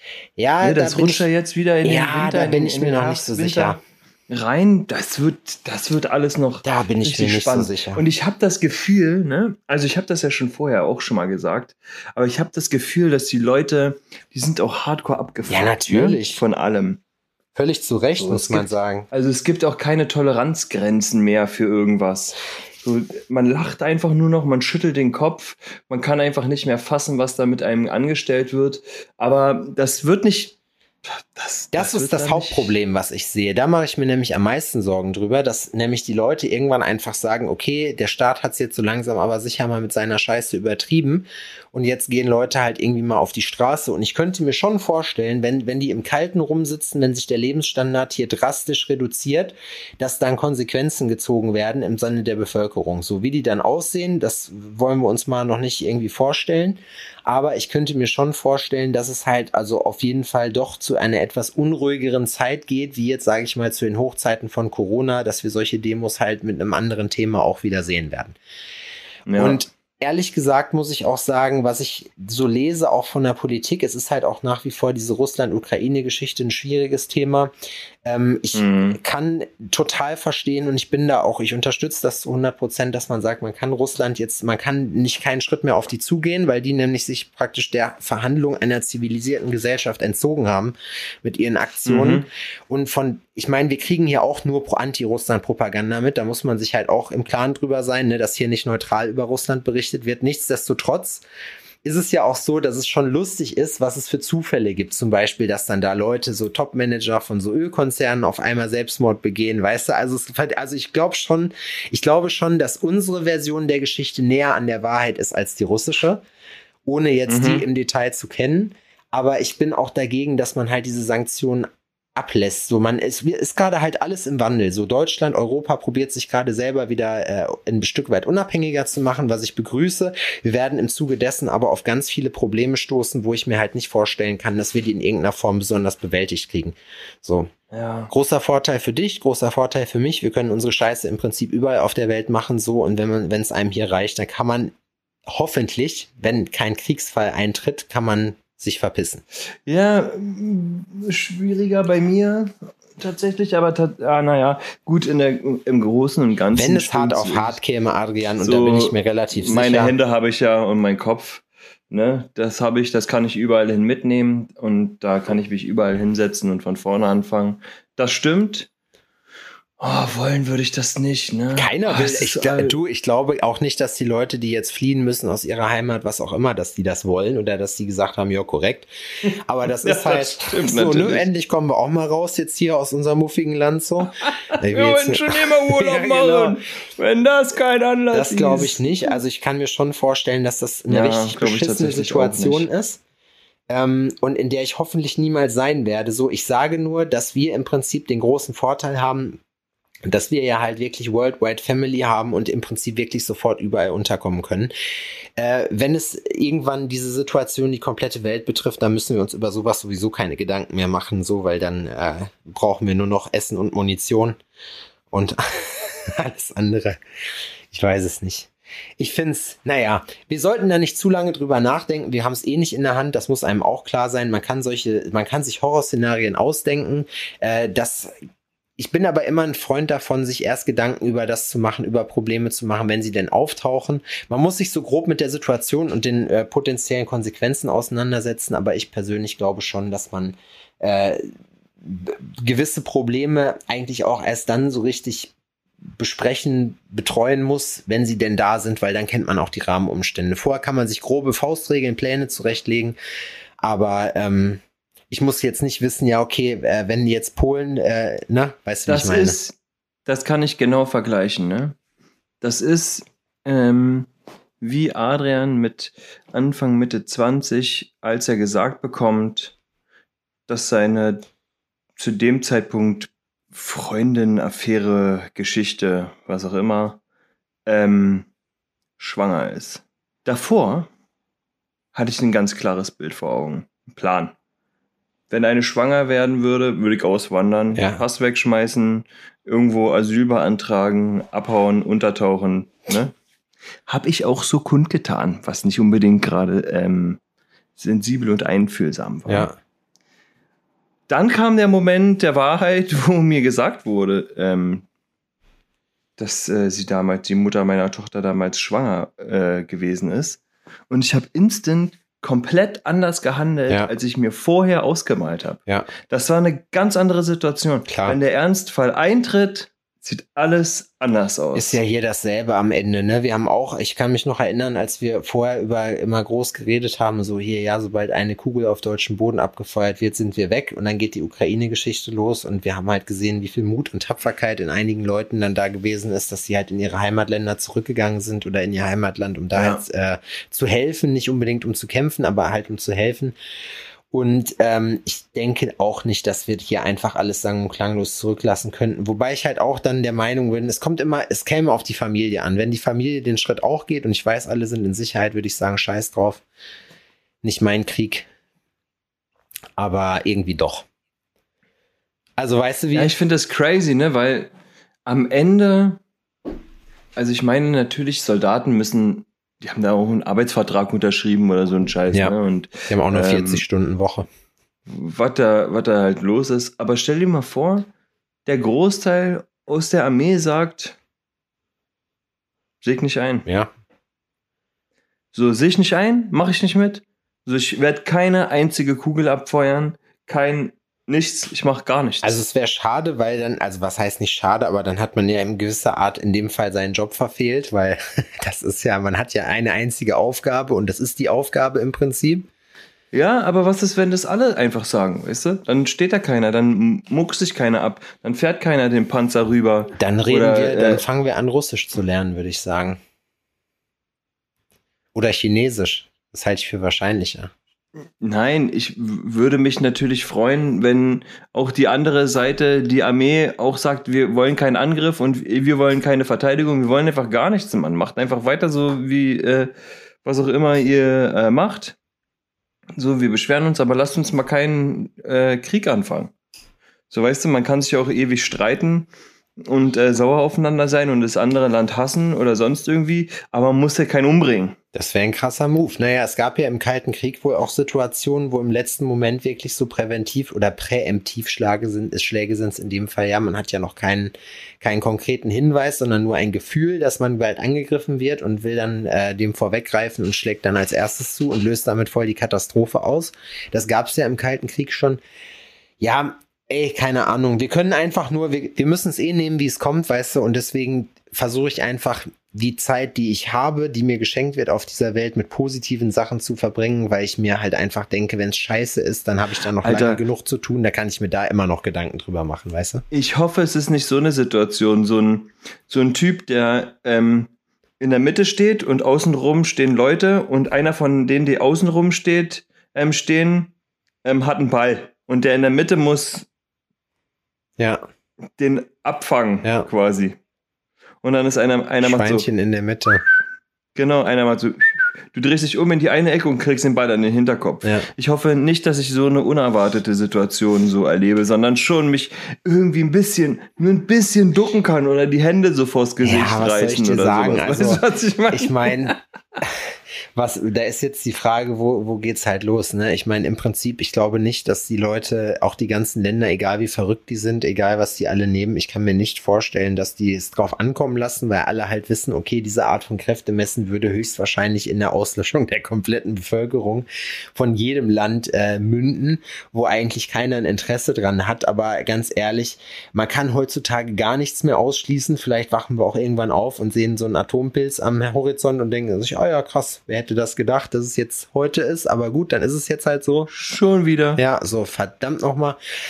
Ja, ja das da rutscht ja jetzt wieder in ja, den Winter. Da bin ich mir noch nicht so Winter. sicher rein, das wird, das wird alles noch. Da bin ich mir nicht so sicher. Und ich habe das Gefühl, ne, also ich habe das ja schon vorher auch schon mal gesagt, aber ich habe das Gefühl, dass die Leute, die sind auch hardcore abgefahren. Ja, natürlich. Ne, von allem. Völlig zu Recht, so, muss man gibt, sagen. Also es gibt auch keine Toleranzgrenzen mehr für irgendwas. So, man lacht einfach nur noch, man schüttelt den Kopf, man kann einfach nicht mehr fassen, was da mit einem angestellt wird. Aber das wird nicht das, das, das ist das Hauptproblem, was ich sehe. Da mache ich mir nämlich am meisten Sorgen drüber, dass nämlich die Leute irgendwann einfach sagen, okay, der Staat hat es jetzt so langsam aber sicher mal mit seiner Scheiße übertrieben und jetzt gehen Leute halt irgendwie mal auf die Straße. Und ich könnte mir schon vorstellen, wenn, wenn die im Kalten rumsitzen, wenn sich der Lebensstandard hier drastisch reduziert, dass dann Konsequenzen gezogen werden im Sinne der Bevölkerung. So wie die dann aussehen, das wollen wir uns mal noch nicht irgendwie vorstellen. Aber ich könnte mir schon vorstellen, dass es halt also auf jeden Fall doch zu einer etwas unruhigeren Zeit geht, wie jetzt sage ich mal zu den Hochzeiten von Corona, dass wir solche Demos halt mit einem anderen Thema auch wieder sehen werden. Ja. Und ehrlich gesagt muss ich auch sagen, was ich so lese, auch von der Politik, es ist halt auch nach wie vor diese Russland-Ukraine-Geschichte ein schwieriges Thema. Ähm, ich mhm. kann total verstehen und ich bin da auch, ich unterstütze das zu 100 Prozent, dass man sagt, man kann Russland jetzt, man kann nicht keinen Schritt mehr auf die zugehen, weil die nämlich sich praktisch der Verhandlung einer zivilisierten Gesellschaft entzogen haben mit ihren Aktionen. Mhm. Und von ich meine, wir kriegen hier auch nur Anti-Russland-Propaganda mit. Da muss man sich halt auch im Klaren drüber sein, ne, dass hier nicht neutral über Russland berichtet wird. Nichtsdestotrotz ist es ja auch so, dass es schon lustig ist, was es für Zufälle gibt. Zum Beispiel, dass dann da Leute, so Top-Manager von so Ölkonzernen auf einmal Selbstmord begehen, weißt du? Also, es, also ich glaube schon, ich glaube schon, dass unsere Version der Geschichte näher an der Wahrheit ist als die russische, ohne jetzt mhm. die im Detail zu kennen. Aber ich bin auch dagegen, dass man halt diese Sanktionen ablässt. So, man ist, ist gerade halt alles im Wandel. So, Deutschland, Europa probiert sich gerade selber wieder äh, ein Stück weit unabhängiger zu machen, was ich begrüße. Wir werden im Zuge dessen aber auf ganz viele Probleme stoßen, wo ich mir halt nicht vorstellen kann, dass wir die in irgendeiner Form besonders bewältigt kriegen. So. Ja. Großer Vorteil für dich, großer Vorteil für mich. Wir können unsere Scheiße im Prinzip überall auf der Welt machen, so. Und wenn man, wenn es einem hier reicht, dann kann man hoffentlich, wenn kein Kriegsfall eintritt, kann man sich verpissen. Ja, schwieriger bei mir tatsächlich, aber ah, naja, gut in der, im Großen und Ganzen. Wenn es hart auf hart käme, Adrian, und da bin ich mir relativ sicher. Meine Hände habe ich ja und mein Kopf, ne, das habe ich, das kann ich überall hin mitnehmen und da kann ich mich überall hinsetzen und von vorne anfangen. Das stimmt. Oh, wollen würde ich das nicht, ne? Keiner will. Ich, du, ich glaube auch nicht, dass die Leute, die jetzt fliehen müssen aus ihrer Heimat, was auch immer, dass die das wollen oder dass die gesagt haben, ja, korrekt. Aber das ist ja, halt das stimmt, so, ne? Endlich kommen wir auch mal raus jetzt hier aus unserem muffigen Land so. wir wollen schon immer Urlaub genau. machen. Wenn das kein Anlass ist. Das glaube ich nicht. Also ich kann mir schon vorstellen, dass das eine ja, richtig beschissene Situation ist. Ähm, und in der ich hoffentlich niemals sein werde. So, ich sage nur, dass wir im Prinzip den großen Vorteil haben, dass wir ja halt wirklich Worldwide Family haben und im Prinzip wirklich sofort überall unterkommen können. Äh, wenn es irgendwann diese Situation die komplette Welt betrifft, dann müssen wir uns über sowas sowieso keine Gedanken mehr machen, so, weil dann äh, brauchen wir nur noch Essen und Munition und alles andere. Ich weiß es nicht. Ich finde es, naja, wir sollten da nicht zu lange drüber nachdenken. Wir haben es eh nicht in der Hand. Das muss einem auch klar sein. Man kann solche, man kann sich Horrorszenarien ausdenken. Äh, das ich bin aber immer ein Freund davon, sich erst Gedanken über das zu machen, über Probleme zu machen, wenn sie denn auftauchen. Man muss sich so grob mit der Situation und den äh, potenziellen Konsequenzen auseinandersetzen, aber ich persönlich glaube schon, dass man äh, gewisse Probleme eigentlich auch erst dann so richtig besprechen, betreuen muss, wenn sie denn da sind, weil dann kennt man auch die Rahmenumstände. Vorher kann man sich grobe Faustregeln, Pläne zurechtlegen, aber ähm, ich muss jetzt nicht wissen, ja, okay, äh, wenn jetzt Polen, äh, ne, weißt du, das wie ich meine? ist, das kann ich genau vergleichen, ne? Das ist ähm, wie Adrian mit Anfang, Mitte 20, als er gesagt bekommt, dass seine zu dem Zeitpunkt Freundin, Affäre, Geschichte, was auch immer, ähm, schwanger ist. Davor hatte ich ein ganz klares Bild vor Augen. Ein Plan. Wenn eine schwanger werden würde, würde ich auswandern, Ja. Pass wegschmeißen, irgendwo Asyl beantragen, abhauen, untertauchen. Ne? Hab ich auch so kundgetan, was nicht unbedingt gerade ähm, sensibel und einfühlsam war. Ja, Dann kam der Moment der Wahrheit, wo mir gesagt wurde, ähm, dass äh, sie damals, die Mutter meiner Tochter damals schwanger äh, gewesen ist. Und ich habe instant komplett anders gehandelt, Ja. als ich mir vorher ausgemalt habe. ja, Das war eine ganz andere Situation. Klar. Wenn der Ernstfall eintritt, sieht alles anders aus. ist ja hier dasselbe am Ende, ne? Wir haben auch, ich kann mich noch erinnern, als wir vorher über immer groß geredet haben, so hier, ja, sobald eine Kugel auf deutschem Boden abgefeuert wird, sind wir weg und dann geht die Ukraine-Geschichte los und wir haben halt gesehen, wie viel Mut und Tapferkeit in einigen Leuten dann da gewesen ist, dass sie halt in ihre Heimatländer zurückgegangen sind oder in ihr Heimatland, um da Ja. halt äh, zu helfen, nicht unbedingt um zu kämpfen, aber halt um zu helfen. Und ähm, ich denke auch nicht, dass wir hier einfach alles sang- und klanglos zurücklassen könnten. Wobei ich halt auch dann der Meinung bin, es kommt immer, es käme auf die Familie an. Wenn die Familie den Schritt auch geht und ich weiß, alle sind in Sicherheit, würde ich sagen, scheiß drauf. Nicht mein Krieg. Aber irgendwie doch. Also weißt du wie? Ja, ich finde das crazy, ne? Weil am Ende, also ich meine natürlich, Soldaten müssen, die haben da auch einen Arbeitsvertrag unterschrieben oder so ein Scheiß, Ja. ne? Und die haben auch nur ähm, 40 Stunden Woche. was da, was da halt los ist. Aber stell dir mal vor, der Großteil aus der Armee sagt, ich nicht ein. Ja. So, sehe ich nicht ein, mache ich nicht mit. So, ich werde keine einzige Kugel abfeuern, kein nichts, ich mache gar nichts. Also es wäre schade, weil dann, also was heißt nicht schade, aber dann hat man ja in gewisser Art in dem Fall seinen Job verfehlt, weil das ist ja, man hat ja eine einzige Aufgabe und das ist die Aufgabe im Prinzip. Ja, aber was ist, wenn das alle einfach sagen, weißt du? Dann steht da keiner, dann muckt sich keiner ab, dann fährt keiner den Panzer rüber. Dann reden Oder, wir, dann äh, fangen wir an, Russisch zu lernen, würde ich sagen. Oder Chinesisch. Das halte ich für wahrscheinlicher. Nein, ich würde mich natürlich freuen, wenn auch die andere Seite, die Armee, auch sagt, wir wollen keinen Angriff und wir wollen keine Verteidigung, wir wollen einfach gar nichts, Mann. Macht einfach weiter so, wie äh, was auch immer ihr äh, macht. So, wir beschweren uns, aber lasst uns mal keinen äh, Krieg anfangen. So, weißt du, man kann sich auch ewig streiten und äh, sauer aufeinander sein und das andere Land hassen oder sonst irgendwie, aber man muss ja keinen umbringen. Das wäre ein krasser Move. Naja, es gab ja im Kalten Krieg wohl auch Situationen, wo im letzten Moment wirklich so präventiv oder präemptiv Schläge sind, ist Schläge sind es in dem Fall ja. Man hat ja noch keinen, keinen konkreten Hinweis, sondern nur ein Gefühl, dass man bald angegriffen wird und will dann äh, dem vorweggreifen und schlägt dann als erstes zu und löst damit voll die Katastrophe aus. Das gab es ja im Kalten Krieg schon. Ja, ey, keine Ahnung. Wir können einfach nur, wir, wir müssen es eh nehmen, wie es kommt, weißt du, und deswegen versuche ich einfach die Zeit, die ich habe, die mir geschenkt wird auf dieser Welt, mit positiven Sachen zu verbringen, weil ich mir halt einfach denke, wenn es scheiße ist, dann habe ich da noch Alter. lange genug zu tun, da kann ich mir da immer noch Gedanken drüber machen, weißt du? Ich hoffe, es ist nicht so eine Situation, so ein, so ein Typ, der ähm, in der Mitte steht und außenrum stehen Leute und einer von denen, die außenrum steht, ähm, stehen, ähm, hat einen Ball. Und der in der Mitte muss Ja, den abfangen, Ja. quasi. Und dann ist einer, einer macht so, Schweinchen in der Mitte. genau, einer macht so, du drehst dich um in die eine Ecke und kriegst den Ball an den Hinterkopf. Ja. Ich hoffe nicht, dass ich so eine unerwartete Situation so erlebe, sondern schon mich irgendwie ein bisschen, nur ein bisschen ducken kann oder die Hände so vors Gesicht Ja, was soll ich reißen dir oder sagen? sowas. Also, weißt du, was ich meine? Ich meine, was, da ist jetzt die Frage, wo, wo geht's halt los, ne? Ich meine, im Prinzip, ich glaube nicht, dass die Leute, auch die ganzen Länder, egal wie verrückt die sind, egal was die alle nehmen, ich kann mir nicht vorstellen, dass die es drauf ankommen lassen, weil alle halt wissen, okay, diese Art von Kräftemessen würde höchstwahrscheinlich in der Auslöschung der kompletten Bevölkerung von jedem Land äh, münden, wo eigentlich keiner ein Interesse dran hat. Aber ganz ehrlich, man kann heutzutage gar nichts mehr ausschließen. Vielleicht wachen wir auch irgendwann auf und sehen so einen Atompilz am Horizont und denken sich, oh ja, krass, wer hätte das gedacht, dass es jetzt heute ist, aber gut, dann ist es jetzt halt so. Schon wieder. Ja, so verdammt nochmal.